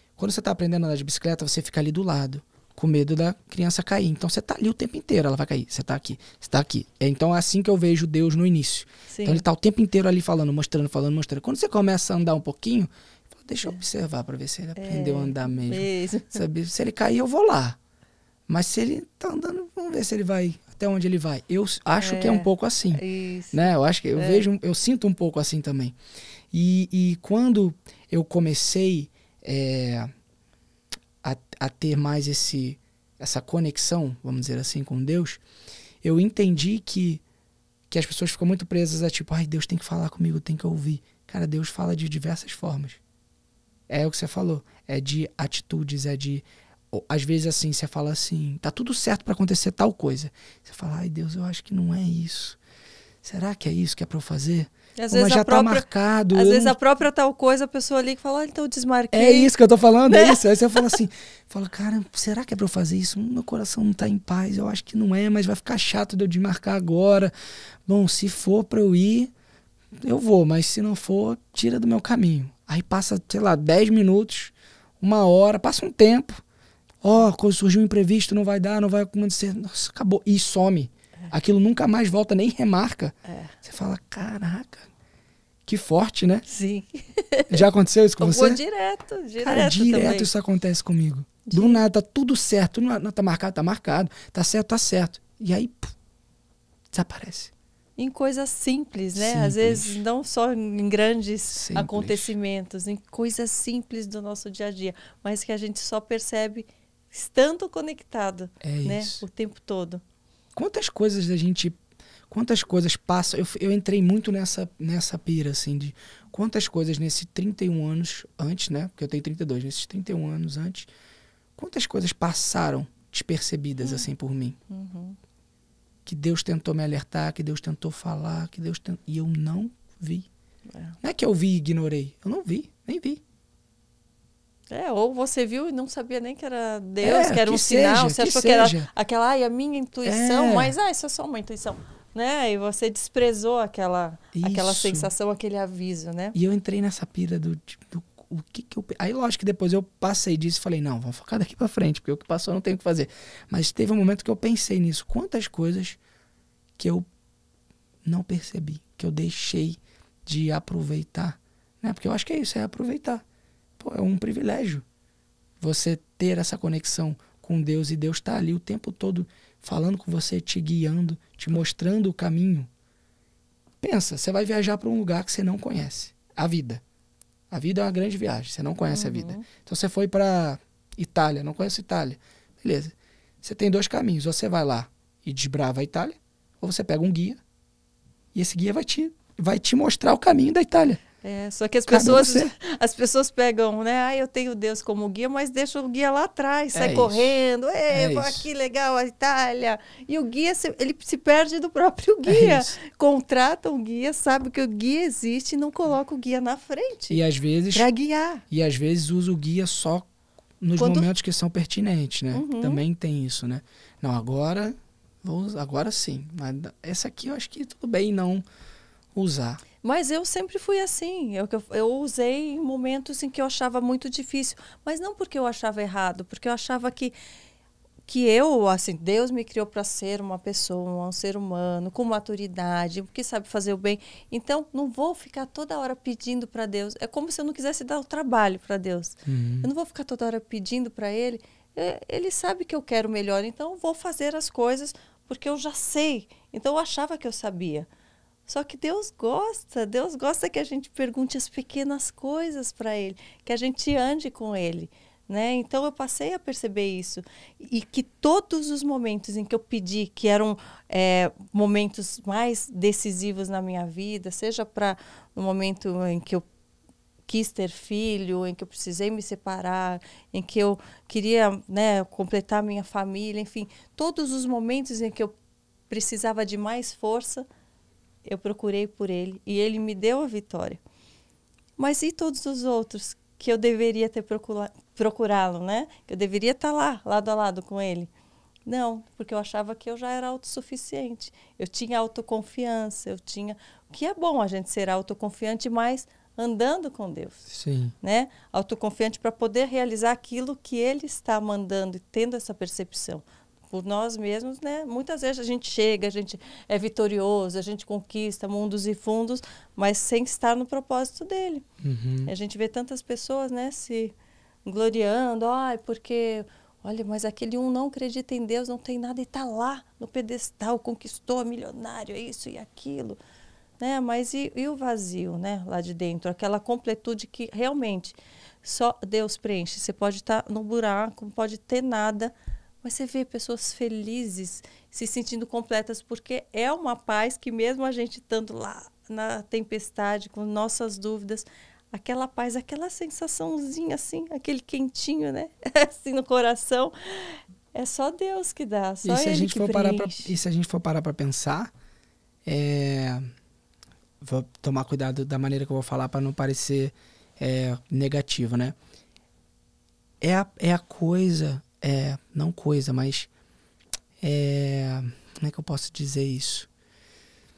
Quando você está aprendendo a andar de bicicleta, você fica ali do lado, com medo da criança cair. Então você está ali o tempo inteiro, ela vai cair. Você está aqui, você está aqui. Então é assim que eu vejo Deus no início. Sim. Então ele está o tempo inteiro ali falando, mostrando, falando, mostrando. Quando você começa a andar um pouquinho, fala, deixa eu observar para ver se ele aprendeu a andar mesmo. Mesmo. Sabe? Se ele cair, eu vou lá. Mas se ele tá andando, vamos ver se ele vai, até onde ele vai. Eu acho que é um É. pouco assim Isso. né? Eu acho que eu É. vejo, eu sinto um pouco assim também. E, e quando eu comecei é, a, a ter mais esse, essa conexão, vamos dizer assim, com Deus, eu entendi que, que as pessoas ficam muito presas a tipo, ai, Deus tem que falar comigo, tem que ouvir. Cara, Deus fala de diversas formas. É o que você falou. É de atitudes, é de. Ou, Às vezes, assim, você fala assim, tá tudo certo para acontecer tal coisa. Você fala, ai, Deus, eu acho que não é isso. Será que é isso que é pra eu fazer? Às mas vezes já a própria, tá marcado. às eu vezes não- a própria tal coisa, a pessoa liga e fala, olha, então eu desmarquei. É isso que eu tô falando, é Né? isso. Aí você fala assim, fala, cara, será que é pra eu fazer isso? Meu coração não tá em paz, eu acho que não é, mas vai ficar chato de eu desmarcar agora. Bom, se for pra eu ir, eu vou, mas se não for, tira do meu caminho. Aí passa, sei lá, 10 minutos, uma hora, passa um tempo. Ó, quando surgiu um imprevisto, não vai dar, não vai acontecer. Nossa, acabou. E some. Aquilo nunca mais volta, nem remarca. É. Você fala, caraca, que forte, né? Sim. Já aconteceu isso com Eu você? vou direto, direto Cara, direto também. isso acontece comigo. Do Direto. nada, tá tudo certo. Não, não tá marcado, tá marcado. Tá certo, tá certo. E aí, puf, desaparece. Em coisas simples, né? Simples. Às vezes não só em grandes Simples. acontecimentos, em coisas simples do nosso dia a dia, mas que a gente só percebe estando conectado, É né? O tempo todo. Quantas coisas a gente. Quantas coisas passam. Eu, eu entrei muito nessa, nessa pira, assim, de quantas coisas nesses 31 anos antes, né? Porque eu tenho 32, nesses 31 anos antes, quantas coisas passaram despercebidas, assim, por mim. Uhum. Que Deus tentou me alertar, que Deus tentou falar, que Deus tentou. E eu não vi. É. Não é que eu vi e ignorei. Eu não vi, nem vi. É, ou você viu e não sabia nem que era Deus, É, que era um que sinal, seja, você que achou que era seja. aquela, ai, a minha intuição, É. mas ah, isso é só uma intuição, né? E você desprezou aquela, aquela Isso. sensação, aquele aviso, né? E eu entrei nessa pira do, tipo, o que que eu. Aí, lógico que depois eu passei disso e falei, não, vamos focar daqui pra frente, porque o que passou eu não tenho o que fazer. Mas teve um momento que eu pensei nisso. Quantas coisas que eu não percebi, que eu deixei de aproveitar. Né? Porque eu acho que é isso, é aproveitar. Pô, é um privilégio você ter essa conexão com Deus e Deus tá ali o tempo todo falando com você, te guiando, te mostrando o caminho. Pensa, você vai viajar para um lugar que você não conhece. A vida. A vida é uma grande viagem, você não conhece a vida. Então você foi para Itália, não conhece Itália. Beleza. Você tem dois caminhos, ou você vai lá e desbrava a Itália, ou você pega um guia e esse guia vai te vai te mostrar o caminho da Itália. É, só que as Cabe pessoas, você. as pessoas pegam, né? Ah, eu tenho Deus como guia, mas deixa o guia lá atrás, sai isso. correndo, É que legal a Itália. E o guia, se- ele se perde do próprio É guia. Contrata um guia, sabe que o guia existe e não coloca o guia na frente E às vezes para guiar. e às vezes usa o guia só nos Quando- momentos que são pertinentes, né? Uhum. Também tem isso, né? Não, agora vou agora sim. Mas essa aqui eu acho que tudo bem não usar. Mas eu sempre fui assim. Eu, eu, eu usei em momentos em que eu achava muito difícil. Mas não porque eu achava errado, porque eu achava que, que eu, assim, Deus me criou para ser uma pessoa, um ser humano, com maturidade, que sabe fazer o bem. Então, não vou ficar toda hora pedindo para Deus. É como se eu não quisesse dar o trabalho para Deus. Uhum. Eu não vou ficar toda hora pedindo para Ele. É, Ele sabe que eu quero melhor, então eu vou fazer as coisas porque eu já sei. Então, eu achava que eu sabia. Só que Deus gosta, Deus gosta que a gente pergunte as pequenas coisas para Ele, que a gente ande com Ele. Né? Então eu passei a perceber isso. E que todos os momentos em que eu pedi, que eram é, momentos mais decisivos na minha vida, seja para no momento em que eu quis ter filho, em que eu precisei me separar, em que eu queria né, completar minha família, enfim, todos os momentos em que eu precisava de mais força, eu procurei por ele e ele me deu a vitória. Mas e todos os outros que eu deveria ter procurá-lo, né? Que eu deveria estar lá, lado a lado com ele. Não, porque eu achava que eu já era autossuficiente. Eu tinha autoconfiança, eu tinha. O que é bom a gente ser autoconfiante, mas andando com Deus. Sim. Né? Autoconfiante para poder realizar aquilo que Ele está mandando e tendo essa percepção. Por nós mesmos, né? Muitas vezes a gente chega, a gente é vitorioso, a gente conquista mundos e fundos, mas sem estar no propósito dele. Uhum. A gente vê tantas pessoas, né, se gloriando, ai, porque Olha, mas aquele um não acredita em Deus, não tem nada e está lá no pedestal, conquistou, milionário, é isso e aquilo né? Mas e, e, o vazio, né? Lá de dentro, aquela completude que realmente só Deus preenche. Você pode estar tá no buraco, não pode ter nada, mas você vê pessoas felizes, se sentindo completas, porque é uma paz que mesmo a gente estando lá na tempestade, com nossas dúvidas, aquela paz, aquela sensaçãozinha assim, aquele quentinho, né? assim no coração, é só Deus que dá, só e se a gente que for parar pra, E se a gente for parar para pensar, é vou tomar cuidado da maneira que eu vou falar para não parecer é, negativo, né? É a, é a coisa, é, não coisa, mas é, como é que eu posso dizer isso?